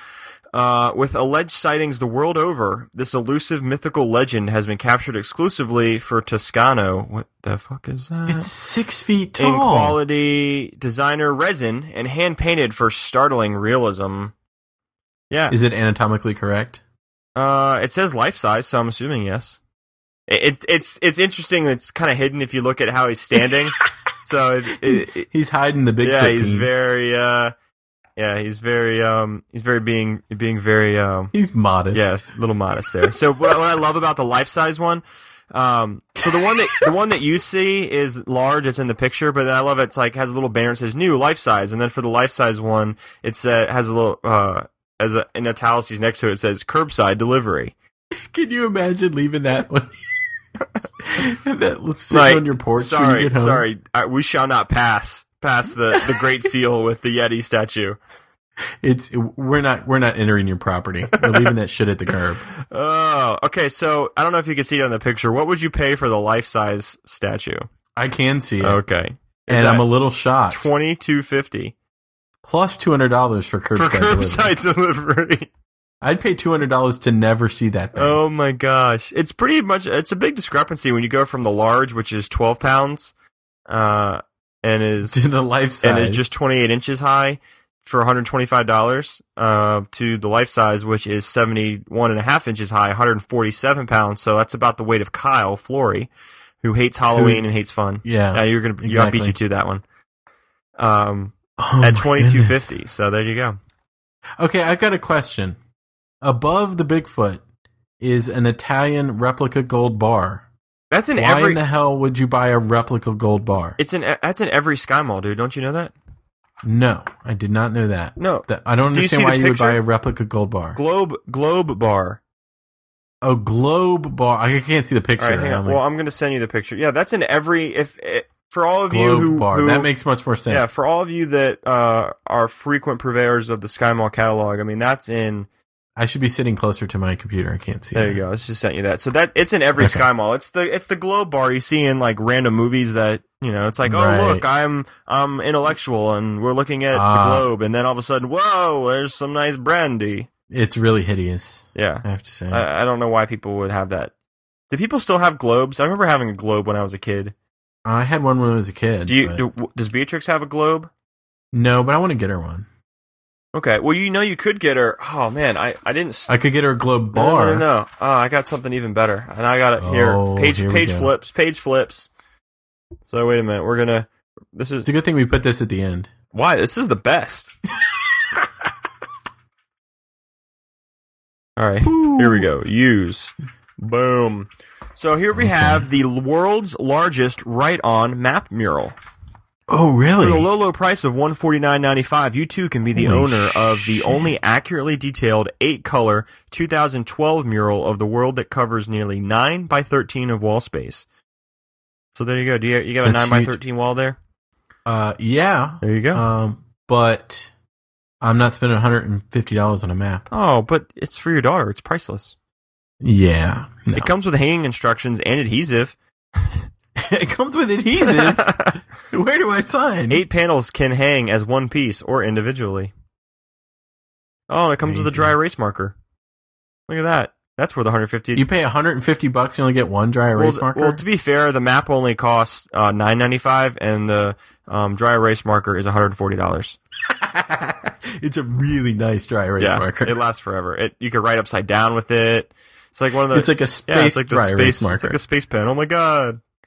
Uh, with alleged sightings the world over, this elusive mythical legend has been captured exclusively for Toscano. What the fuck is that? it's six feet in tall. quality designer resin and hand painted for startling realism. Yeah, Is it anatomically correct? uh, it says life size, so I'm assuming yes. It, it, it's it's interesting. It's kind of hidden if you look at how he's standing. so it, it, it- He's hiding the big. yeah, foot he's peen. very uh, yeah, he's very um, he's very being being very um, He's modest. yeah, a little modest there. So what, what I love about the life size one, um, so the one that the one that you see is large. It's in the picture, but then I love it. It's like has a little banner that says new life size, and then for the life size one, it's uh, has a little uh, as a, in italics next to it it says curbside delivery. Can you imagine leaving that one? that let's sit Right. on your porch when Sorry, you get home. sorry. Uh, we shall not pass past the, the Great Seal with the Yeti statue. It's we're not we're not entering your property. We're leaving that shit at the curb. Oh, okay. So I don't know if you can see it on the picture. What would you pay for the life size statue? I can see it, Okay, Is and I'm a that little shocked. twenty two fifty Plus two hundred dollars for for curbside. delivery. curbside delivery. I'd pay two hundred dollars to never see that thing. Oh my gosh, it's pretty much it's a big discrepancy when you go from the large, which is twelve pounds, uh, and is to the life size. and is just 28 inches high for 125 dollars uh, to the life size, which is 71 and a half inches high, 147 pounds. So that's about the weight of Kyle Flory, who hates Halloween and hates fun. yeah. Yeah, you're gonna yeah, I exactly. beat you to that one. Um, Oh at my 2250. goodness. So there you go. Okay, I've got a question. Above the Bigfoot is an Italian replica gold bar. That's in Why every. in the hell would you buy a replica gold bar? it's in that's in every Sky Mall, dude. Don't you know that? no, I did not know that. No. That- I don't Do you see understand the why you would picture? buy a replica gold bar. Globe Globe Bar. a globe bar. I can't see the All picture. right, hang on. I'm like, Well, I'm gonna send you the picture. Yeah, that's in every. If eh, for all of globe you who, bar. who that makes much more sense. Yeah, for all of you that uh, are frequent purveyors of the SkyMall catalog, I mean that's in I should be sitting closer to my computer. I can't see. There that. you go. It's just sent you that. So that it's in every Okay. Sky Mall. It's the it's the globe bar you see in like random movies that you know. It's like, oh Right. look, I'm I'm intellectual, and we're looking at Ah. the globe, and then all of a sudden, whoa, there's some nice brandy. It's really hideous. Yeah, I have to say. I, I don't know why people would have that. Do people still have globes? I remember having a globe when I was a kid. I had one when I was a kid. Do you? but- Do, does Beatrix have a globe? no, but I want to get her one. Okay. Well, you know, you could get her. Oh man, I I didn't. s- I could get her a globe No, bar. No, no, no. Oh, I got something even better, and I got it Oh, here. Page here we page go. flips, page flips. So wait a minute. We're gonna. This is It's a good thing we put this at the end. why this is the best. All right, here we go. Use, boom. So here we Okay. have the world's largest right-on map mural. Oh, For really? the low, low price of one forty nine ninety five, you too can be the Holy owner of the shit. only accurately detailed eight color 2012 mural of the world that covers nearly nine by thirteen of wall space. So there you go. Do you, you got a That's nine by huge. thirteen wall there? Uh, yeah. There you go. Um, but I'm not spending 150 dollars on a map. oh, but it's for your daughter. It's priceless. Yeah. No. It comes with hanging instructions and adhesive. it comes with adhesive. Where do I sign? Eight panels can hang as one piece or individually. Oh, and it comes with a Amazing. dry erase marker. Look at that. That's worth 150 You pay 150 bucks, you only get one dry erase well, marker. well, to be fair, the map only costs uh, nine ninety five, and the um, dry erase marker is one hundred forty dollars. it's a really nice dry erase Yeah, marker. it lasts forever. It you could write upside down with it. It's like one of the it's like a space yeah, it's like the dry space erase It's marker. like a space pen. Oh my god!